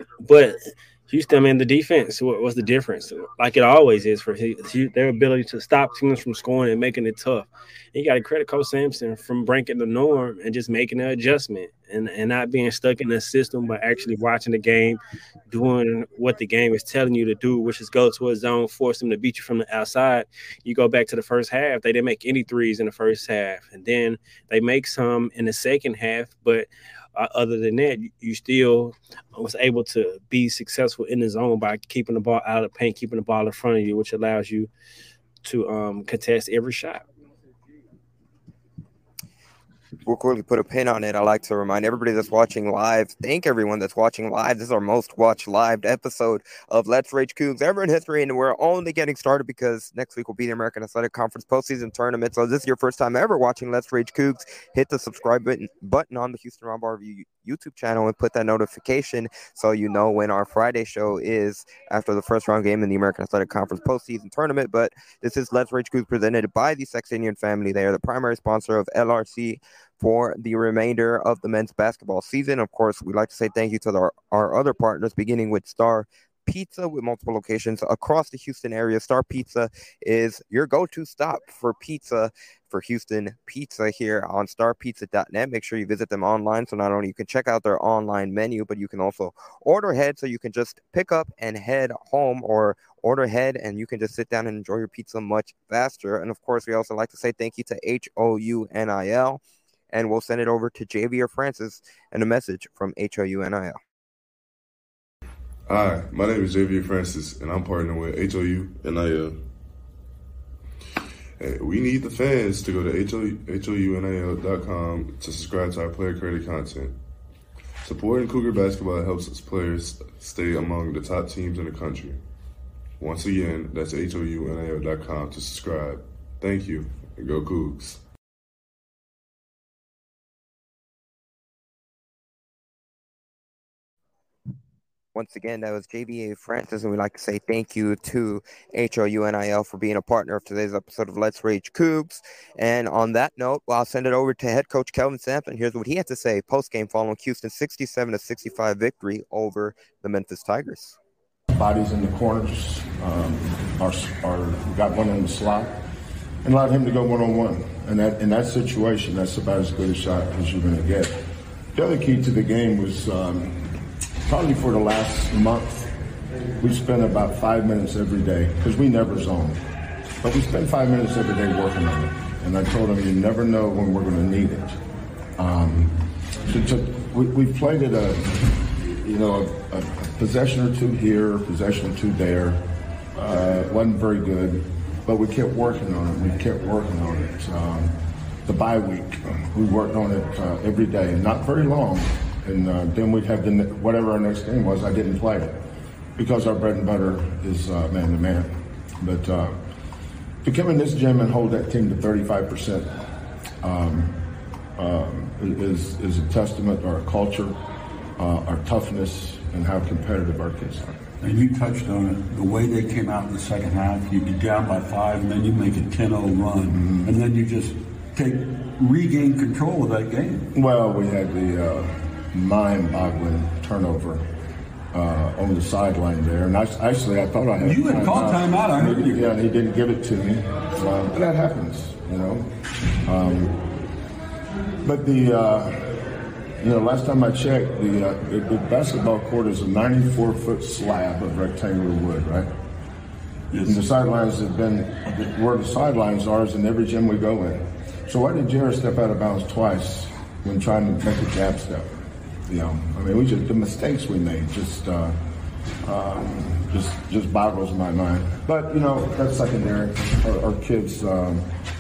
but Houston, I mean, the defense was the difference, like it always is for their ability to stop teams from scoring and making it tough. And you got to credit Coach Sampson from breaking the norm and just making an adjustment and, and not being stuck in the system, but actually watching the game, doing what the game is telling you to do, which is go to a zone, force them to beat you from the outside. You go back to the first half, they didn't make any threes in the first half, and then they make some in the second half, but uh, other than that, you still was able to be successful in the zone by keeping the ball out of the paint, keeping the ball in front of you, which allows you to um, contest every shot we'll quickly put a pin on it. I like to remind everybody that's watching live, thank everyone that's watching live. This is our most watched live episode of Let's Rage Cougs ever in history, and we're only getting started because next week will be the American Athletic Conference postseason tournament. So if this is your first time ever watching Let's Rage Cougs, hit the subscribe button, button on the Houston Roundball Review YouTube channel and put that notification so you know when our Friday show is after the first round game in the American Athletic Conference postseason tournament. But this is Let's Rage Cougs presented by the Saxenian family. They are the primary sponsor of LRC for the remainder of the men's basketball season. Of course, we'd like to say thank you to our, our other partners, beginning with Star Pizza with multiple locations across the Houston area. Star Pizza is your go to stop for pizza for Houston Pizza here on starpizza.net. Make sure you visit them online so not only you can check out their online menu, but you can also order ahead so you can just pick up and head home or order ahead and you can just sit down and enjoy your pizza much faster. And of course, we also like to say thank you to H O U N I L and we'll send it over to Ja'Vier Francis and a message from HOUNIL. Hi, my name is Ja'Vier Francis, and I'm partnering with HOUNIL. Hey, we need the fans to go to HOUNIL.com to subscribe to our player created content. Supporting Cougar basketball helps its players stay among the top teams in the country. Once again, that's HOUNIL.com to subscribe. Thank you, and go Cougs. Once again, that was JVA Francis, and we'd like to say thank you to HOUNIL for being a partner of today's episode of Let's Rage Cougs. And on that note, I'll send it over to head coach Kelvin Sampson. Here's what he had to say post game following Houston's 67 to 65 victory over the Memphis Tigers. Bodies in the corners, um, got one in the slot, and allowed him to go one on one. And that in that situation, that's about as good a shot as you're going to get. The other key to the game was. Um, probably for the last month, we spent about five minutes every day because we never zone. But we spent five minutes every day working on it. And I told him, you never know when we're going to need it. Um, so, we, we've played it a, you know, a, a, possession or two here, possession or two there. Uh, wasn't very good, but we kept working on it. We kept working on it. Um, the bye week, we worked on it uh, every day, not very long. And uh, then we'd have the, whatever our next game was, I didn't play it because our bread and butter is man to man. But uh, to come in this gym and hold that team to 35% um, uh, is, is a testament to our culture, uh, our toughness, and how competitive our kids are. And you touched on it. The way they came out in the second half, you get down by five, and then you make a 10 0 run, mm-hmm. and then you just take regain control of that game. Well, we had the uh, mind boggling turnover uh, on the sideline there. And I, actually, I thought I had. You had called timeout. I heard you. Yeah, and he didn't give it to me. Uh, but that happens, you know. Um, but the, uh, you know, last time I checked, the, uh, the, the basketball court is a 94 foot slab of rectangular wood, right? Yes. And the sidelines have been where the sidelines are is in every gym we go in. So why did Jarace step out of bounds twice when trying to make a jab step? You know, I mean, we just the mistakes we made just uh, um, just just boggles my mind. But you know, that's secondary. Our, our kids, um,